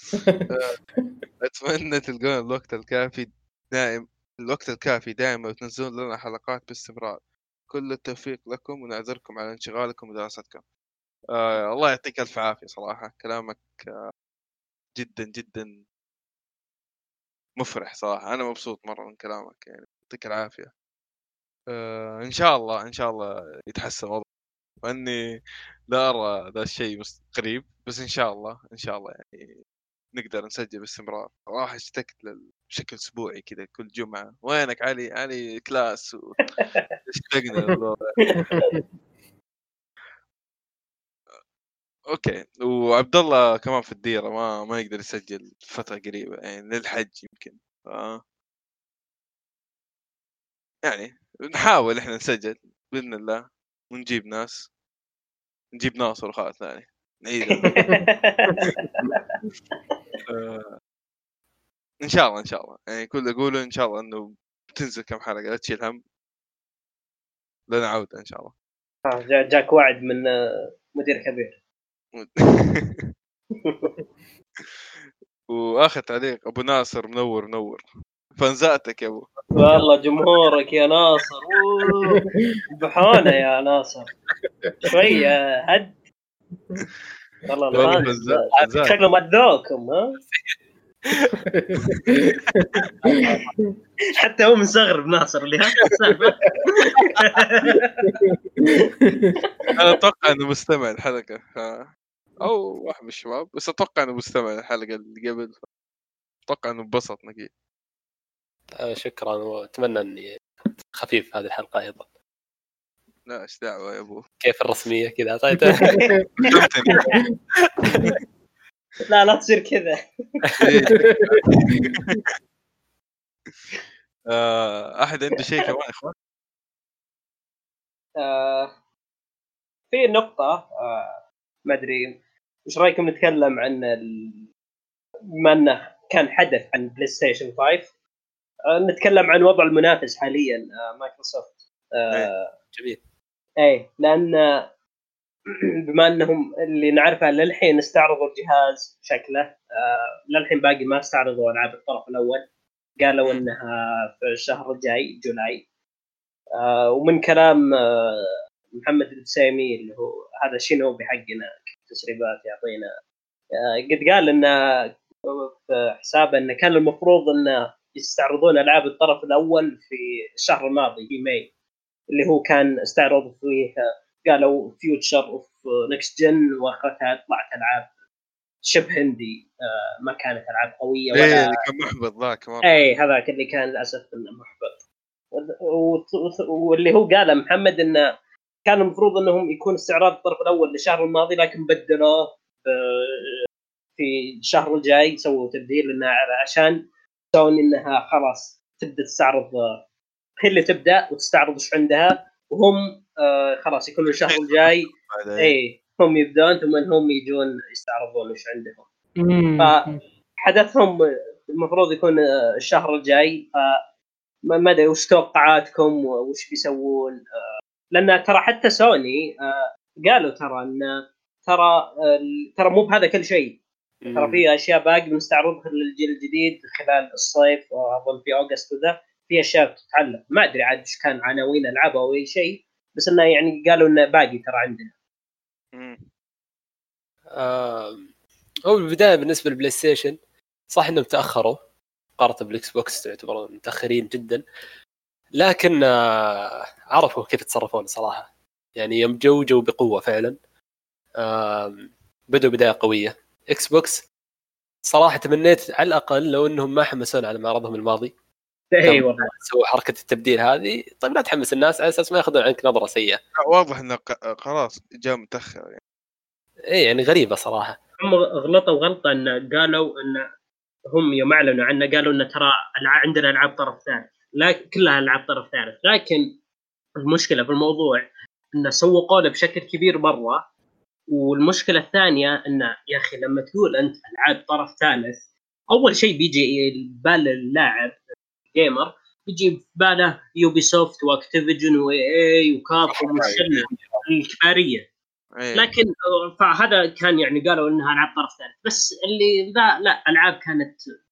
آه، أتمنى تلقون الوقت الكافي دائم الوقت الكافي دائما وتنزلون لنا حلقات باستمرار. كل التوفيق لكم ونعذركم على انشغالكم ودراستكم. آه الله يعطيك ألف عافية صراحة. كلامك آه جدا جدا مفرح صراحة أنا مبسوط مرة من كلامك يعني يعطيك العافية آه إن شاء الله إن شاء الله يتحسن وضعك وإني لا أرى ذا الشيء قريب بس إن شاء الله إن شاء الله يعني نقدر نسجل باستمرار راح اشتقت لل- بشكل أسبوعي كذا كل جمعة وينك علي علي كلاس و... اشتقنا. أوكي. وعبد الله كمان في الديرة ما ما يقدر يسجل فترة قريبة يعني للحج يمكن. ف... يعني نحاول إحنا نسجل بإذن الله ونجيب ناس. نجيب ناصر وخالد ثاني. نعيد آه، إن شاء الله إن شاء الله. يعني كل اقوله إن شاء الله إنه بتنزل كم حلقة لا تشيل هم. لنا عوده إن شاء الله. آه، جا- جاك وعد من آه، مدير كبير. واخر تعليق أبو ناصر منور منور. فانزاتك يا أبو. والله جمهورك يا ناصر. أوه، بحونه يا ناصر. شوية هد. والله. شكله مدوكم ها؟ حتى هو مستغرب ناصر اللي ها السالفة. أنا أتوقع إنه مستمع الحلقة. أو واحد من الشباب بس أتوقع إنه مستمع الحلقة اللي قبل أتوقع إنه انبسط أكيد. آه، شكرا وأتمنى إني خفيف هذه الحلقة أيضا. لا إيش دعوة يا أبو؟ كيف الرسمية كذا؟ اعطيته فهمتني. لا لا تصير كذا. آه، أحد عنده شيء كمان يا إخوان؟ آه، في نقطة آه، ما أدري. إيش رأيكم نتكلم عن ال- بما إنه كان حدث عن بلاي ستيشن 5 آه، نتكلم عن وضع المنافس حاليا آه، مايكروسوفت. آه، جميل. إيه لأن بما إنهم اللي نعرفه للحين استعرضوا الجهاز شكله آه للحين باقي ما استعرضوا ألعاب الطرف الأول. قالوا إنها في الشهر الجاي جولاي. آه ومن كلام آه محمد البسيمي اللي هو هذا شينوبي حقنا تسريبات يعطينا. آه قد قال انه في حسابه انه كان المفروض انه يستعرضون ألعاب الطرف الأول في الشهر الماضي في ماي اللي هو كان استعرضوا فيه قالوا فيوتشر اوف نكست جن وآخرتها طلعت ألعاب شبه هندي. آه، ما كانت ألعاب قوية إيه ولا اللي كان محبط ذاك مرة. اي هذاك اللي كان للأسف إنه محبط. واللي هو قاله محمد انه كان المفروض إنهم يكون استعراض الطرف الأول للشهر الماضي لكن بدلوه آه، في الشهر الجاي سووا تبديل انه عشان سوني إنها خلاص تبدأ تستعرض آه، هي اللي تبدأ وتستعرض إيش عندها وهم آه، خلاص يكونوا الشهر الجاي اي هم يبدون ثم هم يجون يستعرضون إيش عندهم مم. ف- حدثهم المفروض يكون الشهر الجاي ف ما ما أدري وش توقعاتكم وش بيسوون آه، لأن ترى حتى سوني آه، قالوا ترى إن ترى آه، ترى مو بهذا كل شيء. ترى في أشياء باقي بنستعرضها للجيل الجديد خلال الصيف وأظن في أوغست وذا في أشياء تتعلق ما أدري عاد إيش كان عناوين ألعاب أو أي شيء بس إنه يعني قالوا إنه باقي ترى عندنا. آه، هو بالبدايه بالنسبة للبلاي ستيشن صح إنهم تأخروا مقارنه بالإكس بوكس تعتبر متأخرين جدا. لكن آه، عرفوا كيف يتصرفون صراحة. يعني يوم جو جو بقوة فعلا. بدوا بداية قوية. إكس بوكس صراحة تمنيت على الأقل لو إنهم ما حمسونا على معرضهم الماضي. اي والله. سووا حركة التبديل هذه؟ طيب لا تحمس الناس على أساس ما يأخذون عنك نظرة سيئة. لا، واضح إنه ق- خلاص جاء متأخر يعني. اي يعني غريبة صراحة. هم غلطوا غلطة إن قالوا إن هم يوم أعلنوا عنه قالوا إن ترى عندنا ألعاب طرف ثالث لا كلها العاب طرف ثالث. لكن المشكلة في الموضوع إنه سوقوا له بشكل كبير مرة والمشكلة الثانية إنه يا أخي لما تقول أنت ألعاب طرف ثالث أول شيء بيجي بال اللاعب جيمر يجي في باله يوبي سوفت واكتيفيجن واي اي وكابكوم الكباريه. لكن فهذا كان يعني قالوا إنها ألعاب طرف ثالث. بس اللي ذا لا ألعاب كانت